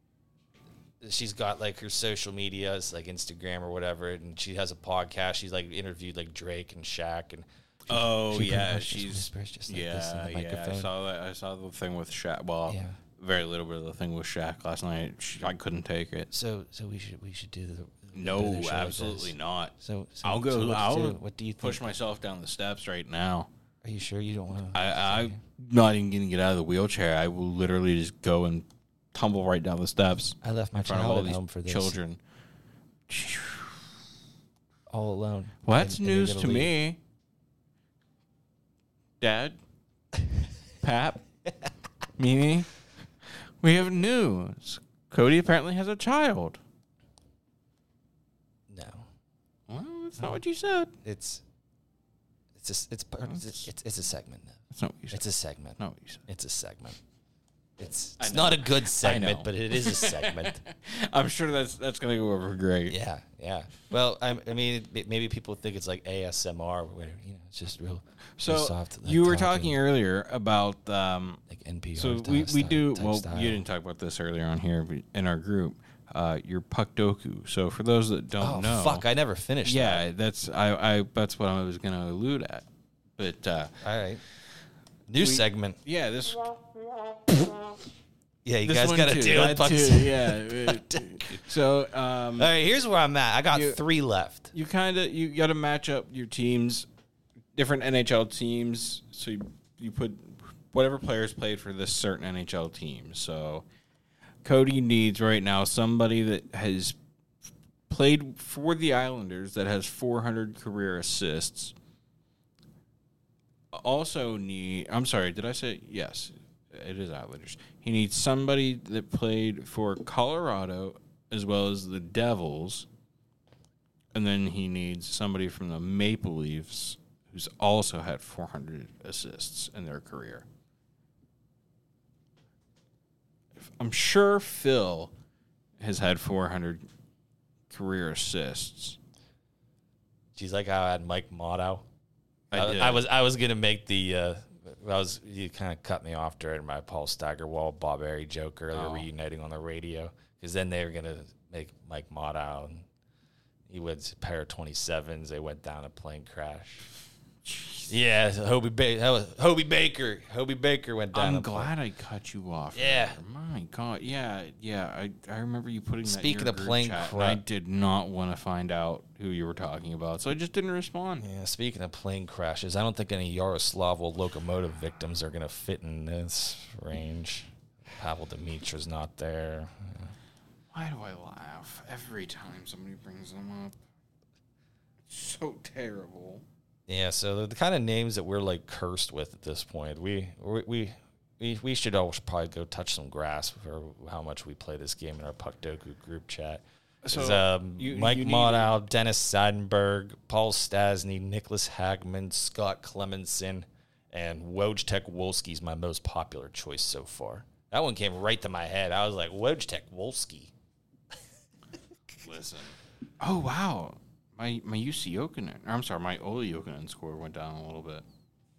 she's got like her social media, it's like Instagram or whatever, and she has a podcast. She's like interviewed like Drake and Shaq and Oh She pretty yeah, much just she's whispers just like this in yeah the yeah. I microphone. saw that. I saw the thing with Shaq. Well, Yeah. very little bit of the thing with Shaq last night. Sh- I couldn't take it. So so we should we should do the do No, the show Hmm. like absolutely this. not. So, so I'll go. so let's I'll do it. What do you think? push myself down the steps right now. Are you sure you don't want I, I'm not even gonna get out of the wheelchair. I will literally just go and tumble right down the steps I left my in front of all child at these home for this, children. all alone. Well, that's And- and you're news gonna to leave. me. Dad, Pap, Mimi, we have news. Cody apparently has a child. No, Well, that's Oh. not what you said. it's it's a, it's part. It's, it's it's a segment. though. That's not what you said. It's a segment. not what you said. It's a segment. It's, I it's know. not a good know. segment, but it is a segment. I'm sure that's that's gonna go over great. yeah, yeah. Well, I, I mean, it- maybe people think it's like ASMR, where you know it's just real, So real soft. like, you were talking earlier about um, like NPR. so type we, we sty- do type well style. you didn't talk about this earlier on here but in our group uh, your puckdoku. So for those that don't Oh know, fuck! I never finished. that. Yeah, that's I, I that's what I was gonna allude at. But uh, All right. New segment. yeah, this Yeah, you this guys one got to too, deal that with pucks. too, yeah. so um, All right, here's where I'm at. I got three left. you kind of you got to match up your teams, different NHL teams. So you you put whatever players played for this certain NHL team. So Cody needs right now somebody that has played for the Islanders that has 400 career assists. Also need I'm sorry, did I say yes? It is Islanders. He needs somebody that played for Colorado as well as the Devils. And then he needs somebody from the Maple Leafs who's also had 400 assists in their career. I'm sure Phil has had 400 career assists. She's like how I had Mike Motto. I I, did. I was I was gonna make the uh, I was you kind of cut me off during my Paul Steigerwald Bob Airy joke earlier Oh. reuniting on the radio because then they were gonna make Mike Mott out and he went a pair of twenty sevens. They went down a plane crash. Yeah, so Hobie ba- that was Hobie Baker. Hobie Baker went down. I'm a plane- glad I cut you off. Yeah. there. My God. Yeah. Yeah. I, I remember you putting that in Speaking your of group plane chat, and cra- I did not want to find out who you were talking about, so I just didn't respond. Yeah, speaking of plane crashes, I don't think any Yaroslavl locomotive victims are going to fit in this range. Pavel Dimitra's not there. Why do I laugh every time somebody brings them up? It's so terrible. Yeah, so the, the kind of names that we're like cursed with at this point, we we we we, we should all should probably go touch some grass for how much we play this game in our Puck Doku group chat. 'Cause, So, um, you- Mike you need- Modow, Dennis Seidenberg, Paul Stasny, Nicholas Hagman, Scott Clemenson, and Wojtek Wolski's my most popular choice so far. That one came right to my head. I was like, Wojtek Wolski. Listen. Oh wow. My my UC Jokinen, or I'm sorry, my Oli Jokinen score went down a little bit.